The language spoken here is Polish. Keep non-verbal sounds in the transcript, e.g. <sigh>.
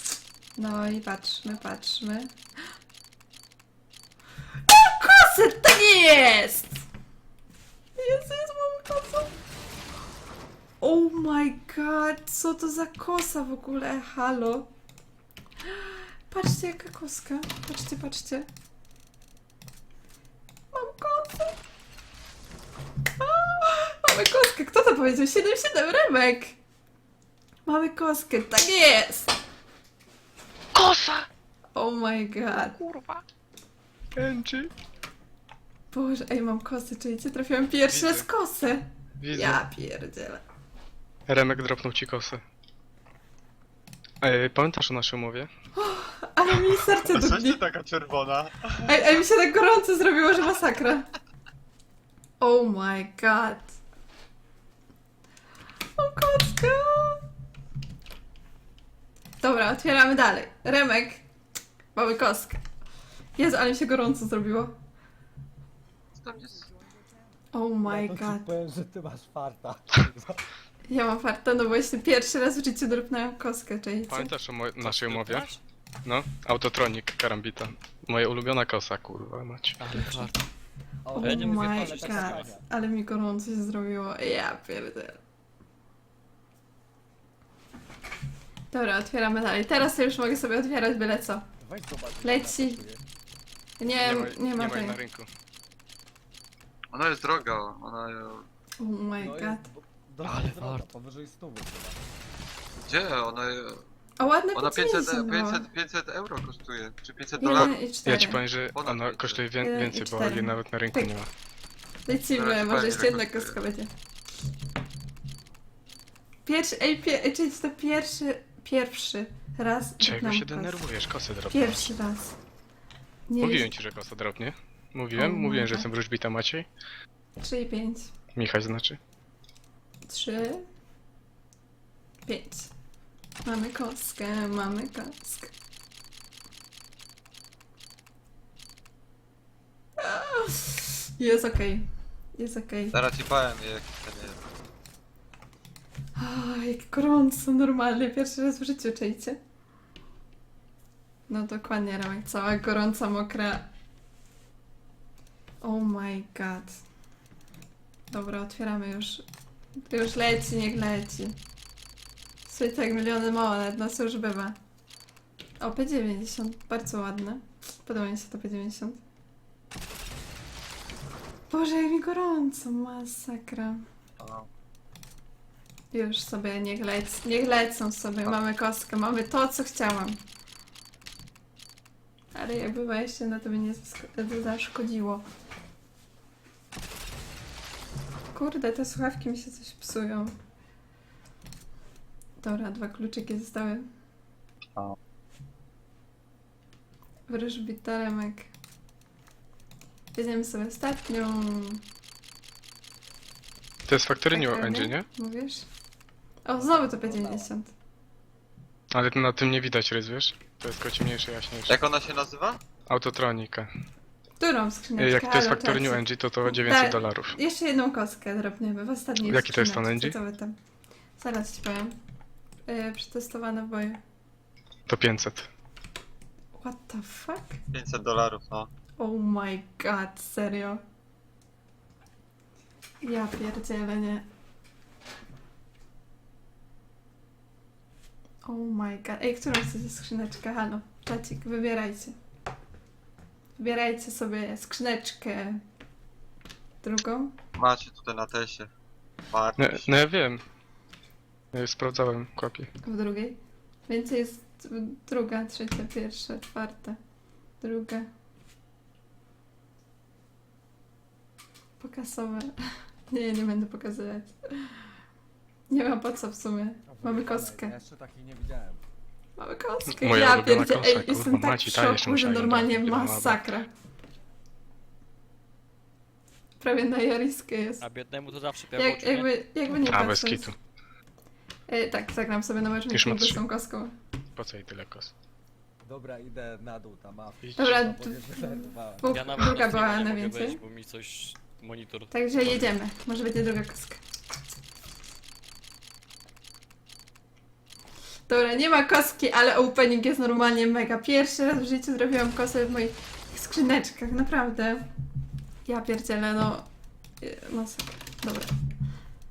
No i patrzmy, patrzmy. Kosy, tak jest! Jezu, jest mam kosą. Oh my god, co to za kosa w ogóle? Halo? Patrzcie, jaka koska. Patrzcie, patrzcie. Mam kosę. A, Mamy koskę. Kto to powiedział? 7-7 Remek. Mamy koskę. Tak jest. Kosa! Oh my god. Kurwa! Kenji! Boże, ej, mam kosę. Czujecie? Trafiłam pierwszy raz Widzę. kosę. Widzę. Ja pierdzielę. Remek dropnął ci kosę. Ej, pamiętasz o naszej umowie? <gasps> Ale mi serce dudni. taka czerwona? Ej, ej, mi się tak gorąco zrobiło, że masakra. Oh my god. O kocka. Dobra, otwieramy dalej. Remek. Mamy kostkę. Jezu, ale mi się gorąco zrobiło. Jest? Oh my ja to ci god. powiem, że ty masz farta. <laughs> Ja mam farta, no właśnie pierwszy raz w życiu drupnęłam kostkę, czajcie? Pamiętasz o mo- naszej umowie? No, Autotronik Karambita. Moja ulubiona kosa, kurwa mać. Ale fart. Oh Ja nie mówię, my ale tak god. skania. Ale mi gorąco się zrobiło. Ja pierdolę. Dobra, otwieramy dalej. Teraz już mogę sobie otwierać byle co. Weź zobacz. Leci. ile ona kosztuje. Nie, nie, ma nie ma tej. jej na rynku. Ona jest droga, ona... Oh my No god. jest dosyć Ale fart. Powyżej 100 chyba. Gdzie? Ona... O, ładne Ona 500, 50 było. 500, 500 euro kosztuje. Czy 500 Jeden dolarów. i Ja ci powiem, że Ponad ona pięćset. kosztuje wię- Jeden i więcej, bo cztery. jej nawet na rynku Pyk. nie ma. Lecimy, Zaraz może jeszcze jedna kostka będzie. Pierwszy, ej, pie, ej, czyli to pierwszy, pierwszy raz Czego się denerwujesz? Kosy dropnął. Pierwszy raz. Nie Mówiłem ci, że kosa dropnie. Mówiłem, O, mówiłem, że tak. jestem wróżbita Maciej. 3 i 5. Michał znaczy. 3, 5. Mamy kostkę, mamy kostkę. Jest okej. Jest okej. Zaraz ci powiem, jak to nie jest. O, jak gorąco, normalnie. Pierwszy raz w życiu, czejcie? No dokładnie, Ramek. Cała gorąca, mokra. Oh my god. Dobra, otwieramy już. Już leci, niech leci. Świetnie jak miliony monet, no cóż bywa. O, P90, bardzo ładne. Podoba mi się to P90. Boże, jak mi gorąco, masakra. Już sobie niech lec, niech lecą sobie. Mamy kostkę, mamy to, co chciałam. Ale jakby wejście na to by nie zasko- zaszkodziło. Kurde, te słuchawki mi się coś psują. Dobra, dwa kluczyki zostały. O. Wróżbita Remek. Weźmiemy sobie ostatnią. To jest Factory New Tak robię? Engine, nie? Mówisz? O, znowu to P90. Ale na tym nie widać rys, wiesz? To jest tylko ciemniejsze, jaśniejsze. Jak ona się nazywa? Autotronika. Którą skrzyneczkę? Jak to jest Ale Factory New tak. Engine, to to 900 Tak. dolarów. Jeszcze jedną kostkę drobniemy w ostatniej Jaki to jest stan skrzyneczce, co wy tam? Zaraz ci powiem. yy, przetestowane w boju. To 500. What the fuck? 500 dolarów, no. Oh my god, serio? Ja pierdzielę, nie. Oh my god. Ej, którą chcecie skrzyneczkę? Halo, czacik, wybierajcie. Wybierajcie sobie skrzyneczkę. Drugą? Macie tutaj na tesie. No, no ja wiem. Ja sprawdzałem kopię. W drugiej. Więcej jest druga, trzecia, pierwsza, czwarta. Druga. Pokasowe. <laughs> Nie, nie będę pokazywać. Nie ma po co w sumie. Mamy kostkę. Ja jeszcze takiej nie widziałem. Mamy kostkę. Moja ja ulubiona pierdzie... kosa, Ej, kurwa, jestem tak Maci, w ta jeszcze szoku, że musiała normalnie dać, masakra. Prawie na jariskę jest. A biednemu to zawsze Jak, jakby, jakby nie A, bez patrzeć. kitu. Ej, tak, zagram sobie na Już matchmakingu ma z trzy. tą kostką. Po co jej tyle kos? Dobra, idę na dół tam. A, Idź. Dobra, dwóch, Ja nawet druga na była na mogę więcej. wejść, bo mi coś monitor... Także jedziemy. Może będzie druga kostka. Dobra, nie ma kostki, ale opening jest normalnie mega. Pierwszy raz w życiu zrobiłam kosę w moich skrzyneczkach, naprawdę. Ja pierdzielę, no... e, Masakra. Dobra.